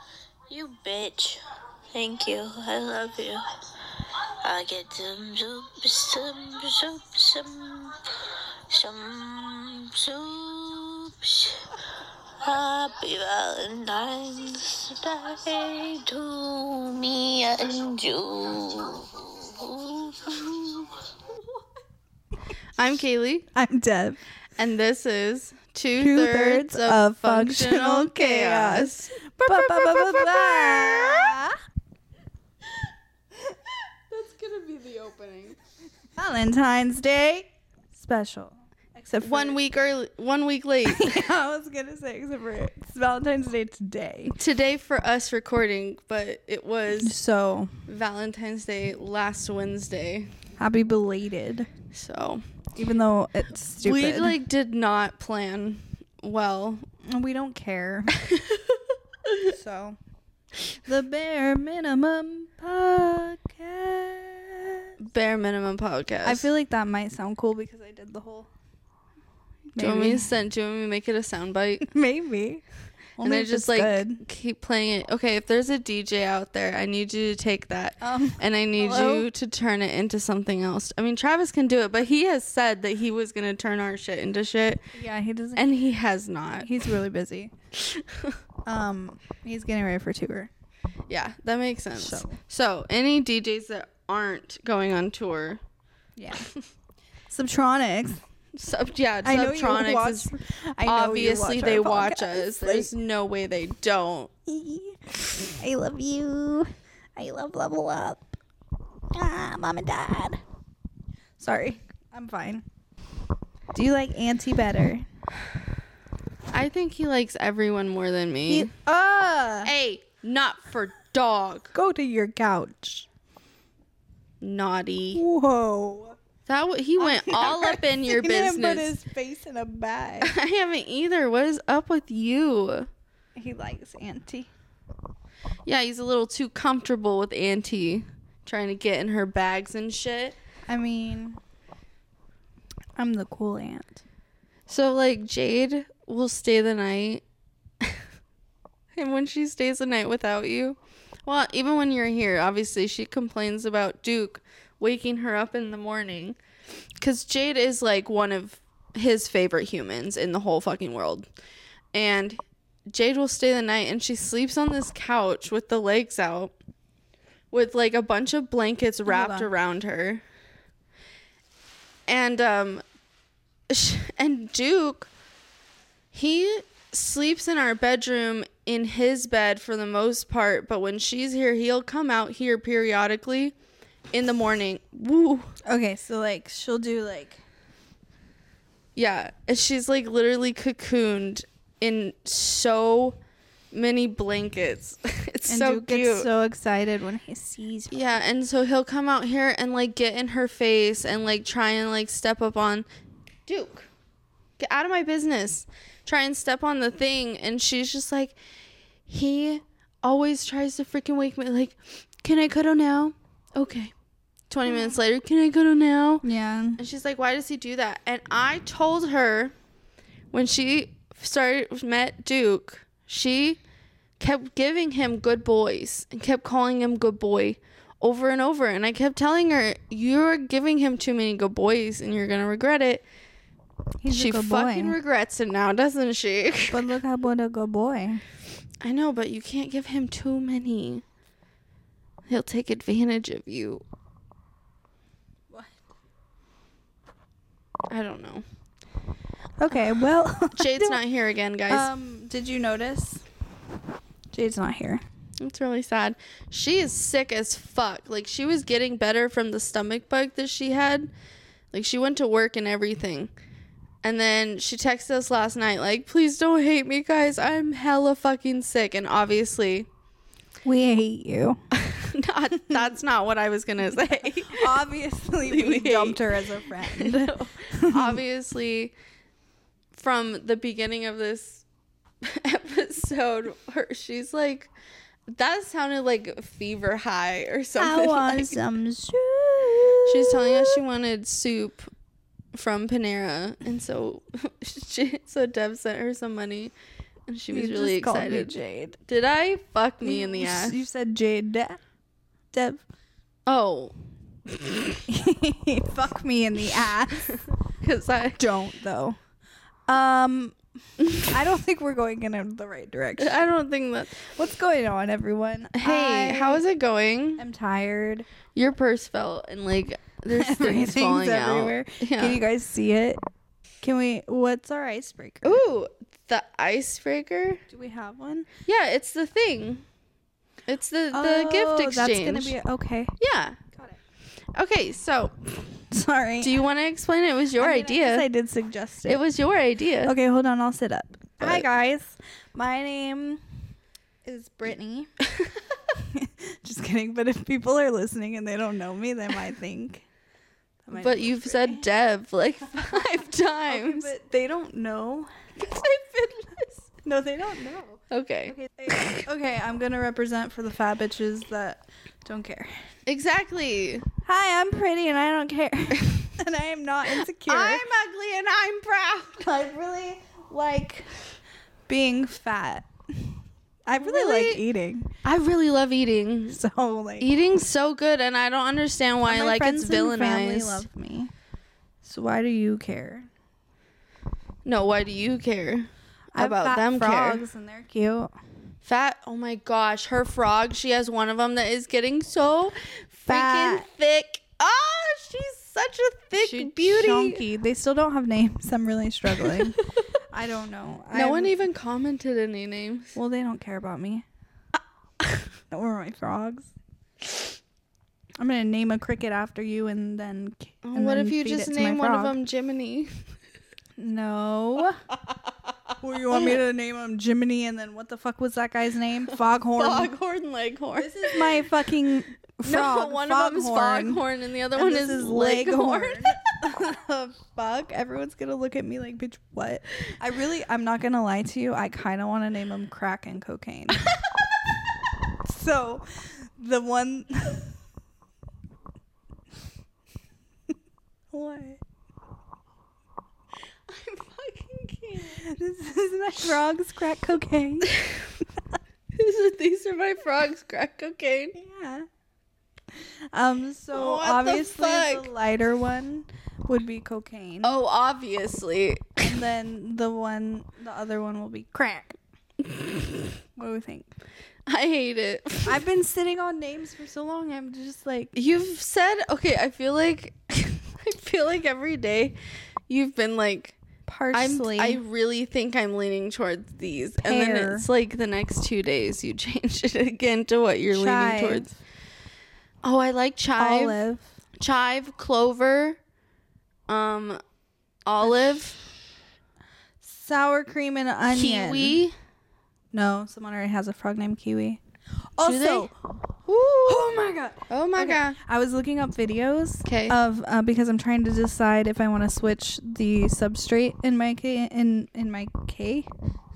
you bitch. Thank you. I love you. I get some soup, some soup, some, some soups. Happy Valentine's Day to me and you. I'm Kaylee, I'm Deb. and this is two, Two thirds, of, functional chaos. That's gonna be the opening. Valentine's Day special. Except for One week early, one week late. I was gonna say, except for it's Valentine's Day today. Today for us recording, but it was So Valentine's Day last Wednesday, happy belated, so even though it's stupid. we like did not plan well. we don't care. so the bare minimum podcast. Bare minimum podcast. I feel like that might sound cool because I did the whole. Do you want me to send? Do you want me to make it a soundbite? Maybe. and Only I if just it's like good. keep playing it. Okay, if there's a DJ out there, I need you to take that. Um, and I need hello? you to turn it into something else. I mean, Travis can do it, but he has said that he was going to turn our shit into shit, Yeah, he doesn't. and he has not. he's really busy. Um, he's getting ready for tour. yeah, that makes sense. So. So. any DJs that aren't going on tour, Yeah. Subtronics. sub, yeah, I know you Subtronics watch- is I know you obviously watch they our watch podcast. us. There's no way they don't. I love you. I love level up. Ah, mom and dad. Sorry, I'm fine. Do you like Auntie better? I think he likes everyone more than me. He, uh, hey, not for dog. go to your couch. Naughty. Whoa. That w- he went all up in your He didn't business. Put his face in a bag. I haven't either. What is up with you? he likes Auntie. Yeah, he's a little too comfortable with Auntie trying to get in her bags and shit. I mean, I'm the cool aunt. So like Jade will stay the night. and when she stays the night without you, well, even when you're here, obviously she complains about Duke waking her up in the morning cuz Jade is like one of his favorite humans in the whole fucking world. And Jade will stay the night and she sleeps on this couch with the legs out with like a bunch of blankets wrapped on. around her. And um sh- and Duke, he sleeps in our bedroom in his bed for the most part, but when she's here, he'll come out here periodically in the morning. Woo. Okay, so like she'll do like Yeah. And she's like literally cocooned in so many blankets. it's and so Duke cute. gets so excited when he sees you. Yeah, and so he'll come out here and like get in her face and like try and like step up on Duke. Get out of my business. Try and step on the thing and she's just like he always tries to freaking wake me like, "Can I cuddle now?" Okay. 20 minutes later, "Can I cuddle now?" Yeah. And she's like, "Why does he do that?" And I told her when she started met Duke, she kept giving him good boys and kept calling him good boy over and over. And I kept telling her, "You're giving him too many good boys, and you're gonna regret it." He's she a good fucking boy. regrets it now, doesn't she? but look how what a good boy. I know, but you can't give him too many. He'll take advantage of you. What? I don't know. Okay, well Jade's not here again, guys. Um did you notice? Jade's not here. It's really sad. She is sick as fuck. Like she was getting better from the stomach bug that she had. Like she went to work and everything. And then she texted us last night like, "Please don't hate me, guys. I'm hella fucking sick." And obviously, We hate you. not that's not what I was going to say. Obviously We we hate- dumped her as a friend. No. obviously from the beginning of this episode her, she's like that sounded like a fever high or I something want like- some soup. She's telling us she wanted soup from Panera, and so she, so Deb sent her some money, and she was really excited. Jade. Did I fuck me in the You s- ass? You said Jade. De- Deb. Oh, Fuck me in the ass. because I don't though. Um, I don't think we're going in the right direction. I don't think that. What's going on, everyone? Hey, I how is it going? I'm tired. Your purse fell and like there's things Everything's falling everywhere. out. Yeah. Can you guys see it? Can we? What's our icebreaker? Ooh, the icebreaker. Do we have one? Yeah, it's the thing. It's the the gift Oh, exchange. That's gonna be okay. yeah. Got it. Okay, so Sorry. do you want to explain? It was your I mean, I guess idea. I, did suggest it. it was your idea. okay, hold on. I'll sit up. Hi But- guys. My name is Brittany. Just kidding. But if people are listening and they don't know me, they might think. that my But name is you've Brittany. said Dev like five Okay, times. but they don't know. No, they don't know. Okay. Okay, they- okay, I'm gonna represent for the fat bitches that don't care. Exactly. Hi, I'm pretty and I don't care, and I am not insecure. ugly and I'm proud. I really like being fat. I really, like Really? eating. I really love eating. So like, Eating's so good, and I don't understand why my like friends it's and family villainized. love me. So why do you care No, why do you care I've about fat them? Care Frogs and they're cute. fat. Oh my gosh, her frog. She has one of them that is getting so freaking Fat. thick. Oh, she's such a thick She's beauty. chunky. They still don't have names. I'm really struggling. I don't know. No I'm- one even commented any names. Well, they don't care about me. or my frogs. I'm gonna name a cricket after you, and then. k- Oh, and what then if you feed it just to my name one of frog. them Jiminy? No. well, you want me to name him Jiminy, and then what the fuck was that guy's name? Foghorn. Foghorn, Leghorn. This is my fucking frog. no, one of foghorn. them's Foghorn and the other and one this is, Leghorn. Uh, Fuck! Everyone's gonna look at me like, bitch. What? I really, I'm not gonna lie to you. I kind of want to name him crack and cocaine. so, the one. what? I fucking can't. This is my frog's crack cocaine. These are, these are my frogs, crack cocaine. yeah. Um. So What the obviously, the, fuck? lighter one would be cocaine, Oh, obviously. and then the one, the other one will be crack. what do we think? I hate it. I've been sitting on names for so long. I'm just like, You've said, okay, I feel like, I feel like every day you've been like, I'm, parsley. I really think I'm leaning towards these. And then Pear. it's like the next two days you change it again to what you're Chive. leaning towards. Oh, I like chive. olive. chive, clover, um, olive, Sour cream and onion. kiwi. No, someone already has a frog named Kiwi. Also, they? oh my god. Oh my Okay, god. I was looking up videos 'Kay. of uh, because I'm trying to decide if I want to switch the substrate in my ca- in in my K